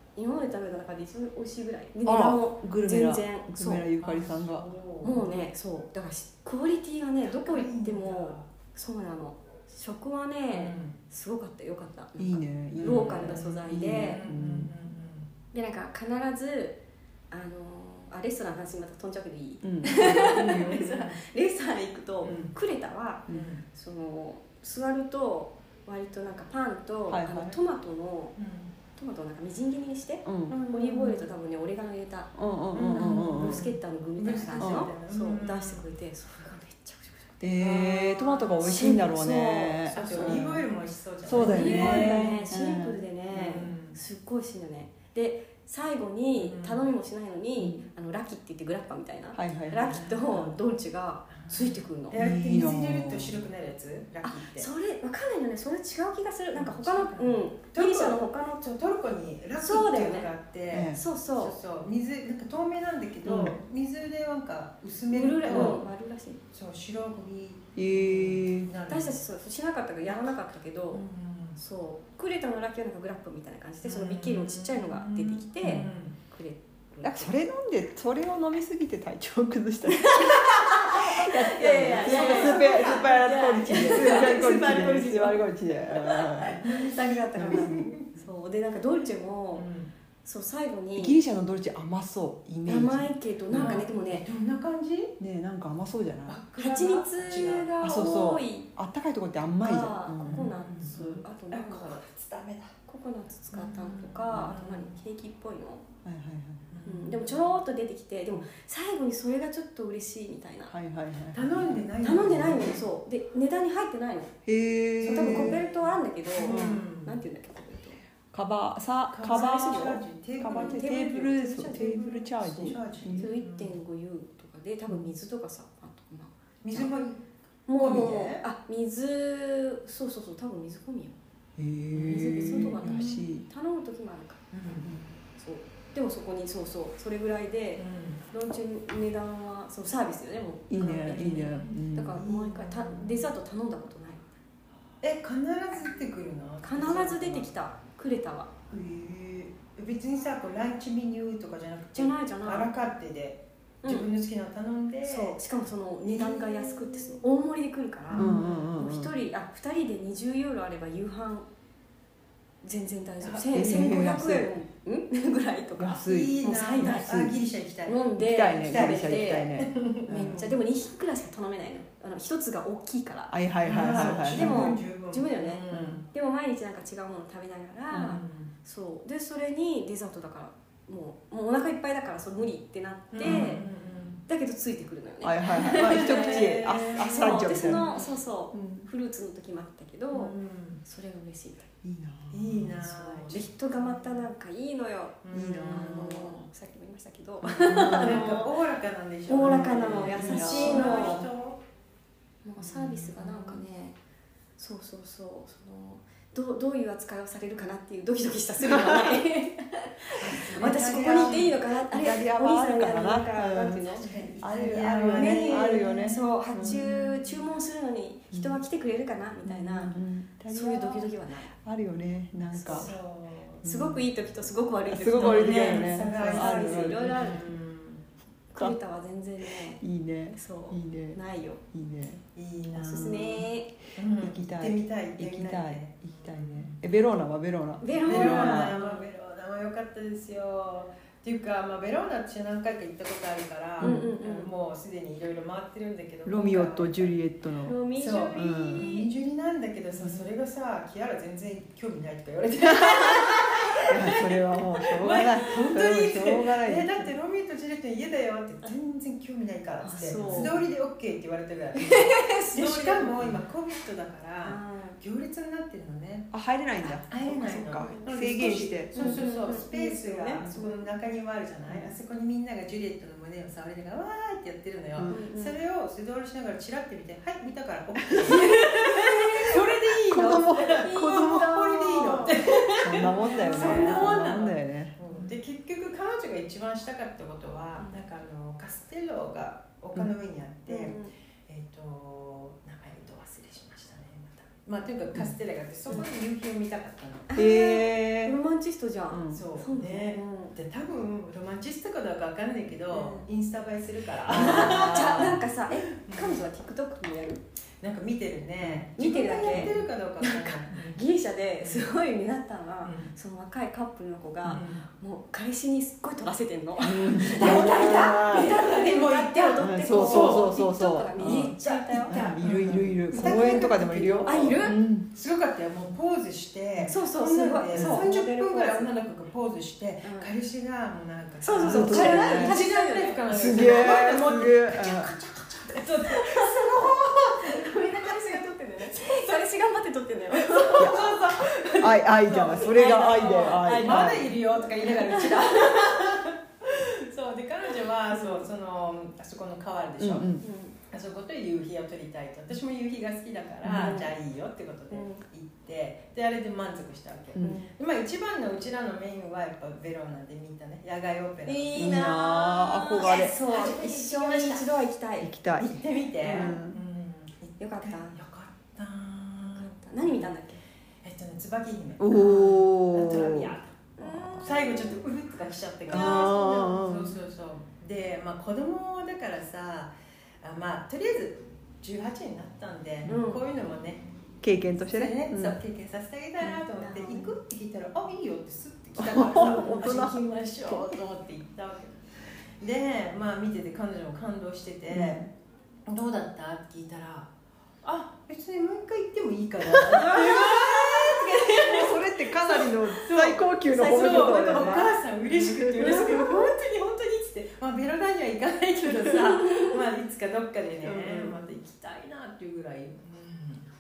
今まで食べた中で一番美味しいぐらいで値あら段もグルメ全な然グルメなゆかりさんがもうねそうだからしクオリティがねどこ行ってもそうなの食はね、すごかったよかったいいねいいねローカルな素材で、いいねでなんか必ずあのあレストランの話にまた飛んじゃうけどいいうんレストラン行くと、うんクレタはその座ると割となんかパンと、はいはいあのトマトのトマトをなんかみじん切りにして、うんオリーブオイルと多分ねオレガノ入れたうんうんうんうんうんブルスケッターの具みたいな感じの、うんそううん出してくれてそれがめっちゃくちゃえー、トマトが美味しいんだろうねあとオリーブオイルも美味しそうじゃんそうだよオリーブオイルがねうんシンプルでね、うんすっごい美味しいんだよねで最後にうん頼みもしないのに、あのラキって言ってグラッパみたいな、はいはいはいラキとドルチェがついてくるの、えあれって水入れると白くなるやつラッキあーってそれわかんないよねそれ違う気がするなんか他違のうかうんギリシャの他のそうトルコにラッキそうーっだてよいねうのがあって、えそうそうそそう水なんか透明なんだけど、うん水でなんか薄うめブルるーレイと、もあるらしいそう白身えー、になる私たちそうしなかったからやらなかったけど、うんそうクレタのラキはなんかグラッパみたいな感じでそのびっきりのちっちゃいのが出てきて、うんくれるなんかそれ飲んでそれを飲みすぎて体調を崩したりいいやいやいやスーパースーパーアルコール値でスーパーアルコール値でスーパーアルコール値でだけだったからそうでなんかドルチェも、うんそう最後うんギリにシャのドルチェ甘そうイメージ甘いけどなんかねでもねどんな感じねえなんか甘そうじゃない蜂蜜があそうそう多いあったかいとこって甘かいじゃん、ココナッツうあとあなんコかコナッツダメだココナッツ使ったのとうんかあと何ケーキっぽいの、はいうん、でもちょろっと出てきてでも最後にそれがちょっと嬉しいみたいなはいはいはいはいはい頼んでない頼んでないのにそうで値段に入ってないのへそう多分コペえルトあるんだけど、んなんて言うんだっけコペルトカバーさカカババーチーャージテカバーーブルテテーブルそうテーブルチャージチャージうんそれ1.5ユーロとかで多分水とかさあとまあ水ももう込みであ水そうそうそう多分水込みよへ水別のとこだえったらしい頼む時もあるからそうでもそこにそうそうそれぐらいでロンチュ値段はそうサービスよねもういいねいいね、うん、だからもう一回たデザート頼んだことえ必ず出てくるのない必ず出てきたクレタはえー別にさこうランチメニューとかじゃなくてじゃないじゃアなラいカルテでうん自分の好きなの頼んで、そうしかもその値段が安くってその大盛りで来るから、うもんうんうんううん一人あ二人で20ユーロあれば夕飯全然大丈夫あ千えー1500円ん ぐらいとか安いいなもう最大あギリシャ行きたい、飲ん行きでたいねギ食べリシャ行きたいてねめっちゃでも2品くらいしか頼めないのあの1つが大きいからはいはいはいはいはいでも十分十分だよねうんでも毎日なんか違うものを食べながら、そうでそれにデザートだからもうもうお腹いっぱいだからそう無理ってなって、うんうんうんだだけどついてくるのよねはいはいはい、まあ、一口でああそっさうっちでゃうみそたいな、、のそうそううんフルーツの時もあったけど、うんそれが嬉しいいいないいなで人がまたなんかいいのよ、うんいいなあのうさっきも言いましたけど、なんかおおらかなんでしょおおらかなの優しいのもうサービスがなんかね、そうそうそうそのどうどういう扱いをされるかなっていうドキドキしたするのはない私ここに行っていいのかなあれイタリアおは兄さんみたいななんかあるからななんていうのあるあるよメニねューあるよねそう発注注文するのに人は来てくれるかなみたいな、うんイタリアそういうドキドキはないあるよねなんかそううんすごくいい時とすごく悪い時すごく悪い時あるねよねサあービるスいろいろあるうクルタは全然ねいいねそいいねうないよいいねんいいなおすすめうん行きたい行ってみたい行きみたい行きたいねえベローナはベローナベロベーローナナはベローナは良かったですよっていうか、まあ、ベローナ私何回か行ったことあるから、うんうんうんもうすでにいろいろ回ってるんだけどロミオとジュリリエットのロミジュリ ミジュリなんだけどさそれがさキアラ全然興味ないとか言われていやそれはもうしょうがない本当にそれはもうしょうがない えだってロミオとジュリエットの家だよって全然興味ないからってあ素そう通りで OK って言われたぐらいでしかも今コビットだから行列になってるのねあ入れないんだ会えないのそっか制限してそうそうそう、うんスペースがねそこの中庭あるじゃない、あそこにみんながジュリエットの胸を触りながらわーってやってるのよ、うんうんそれを素通りしながらチラって見て「はい見たから OK」それでいいの子供供こ子供れでいいのってそんなもんだよねそんなもんなのだよねで結局彼女が一番したかったことは、なんかあのカステロが丘の上にあって、えっ、と名前と忘れしましたねまたまあというかカステラがあってそこに夕日を見たかったの、えーロマンチストじゃんうんそうそうねねで多分ロマンチストかどうかわかんないけど、インスタ映えするからじゃあなんかかさえ彼女は TikTok もやるなんか見てるね見てるだけ自分がやってるかどうかわかんないギリシャですごい目立ったのうはんその若いカップルの子うんがもう彼氏にすっごい撮らせてんのあでも行って踊ってこうんそうそうそうそう TikTok が右行っちゃったようんーいるいるいる公園とかでもいるよあいるうんすごかったよもうポーズしてそうそう女すの子ごいでそう30分ぐらい女の子がポーズして、うん彼氏がもうなんかそうそうそうどっちがそうどっちがどっちがすげえすげえちょっとみんな彼氏が撮ってんだよね 彼氏頑張って撮ってんだようん愛愛じゃないそれが愛だよはい愛まだいるよとか言いながらうちらそう で彼女はそうそのあそこの川あるでしょ、うんうんあそこと夕日を撮りたいと私も夕日が好きだから、うんじゃあいいよってことでうん行って、であれで満足したわけ、うん今一番のうちらのメインはやっぱベローナで見たね野外オペラ、行いいいいななぁぁ憧れそう一生に一度は行きたい行きたいってみて、うんうん行よかったよかった何見たんだっけえっとね椿姫おトラおミア最後ちょっとうるっとかしちゃってからあそーうそうそうでまあ子供だからさあまあとりあえず18になったんで、うんこういうのもね経験としそてれねね、うんそう経験させてあげたいなと思ってうん行くって聞いたら「あいいよ」ってスッて来たからさ 大人行きましょうと思って行ったわけでまあ見てて彼女も感動してて「どうだった?」って聞いたら「あ別にもう一回行ってもいい かな」それってかなりの最高級の最褒初め言お葉だよね母さん嬉しくて嬉しくて本当に本当にっつって、まあ、ベロナには行かないけどさまあいつかどっかでね、うんまた行きたいなっていうぐらい、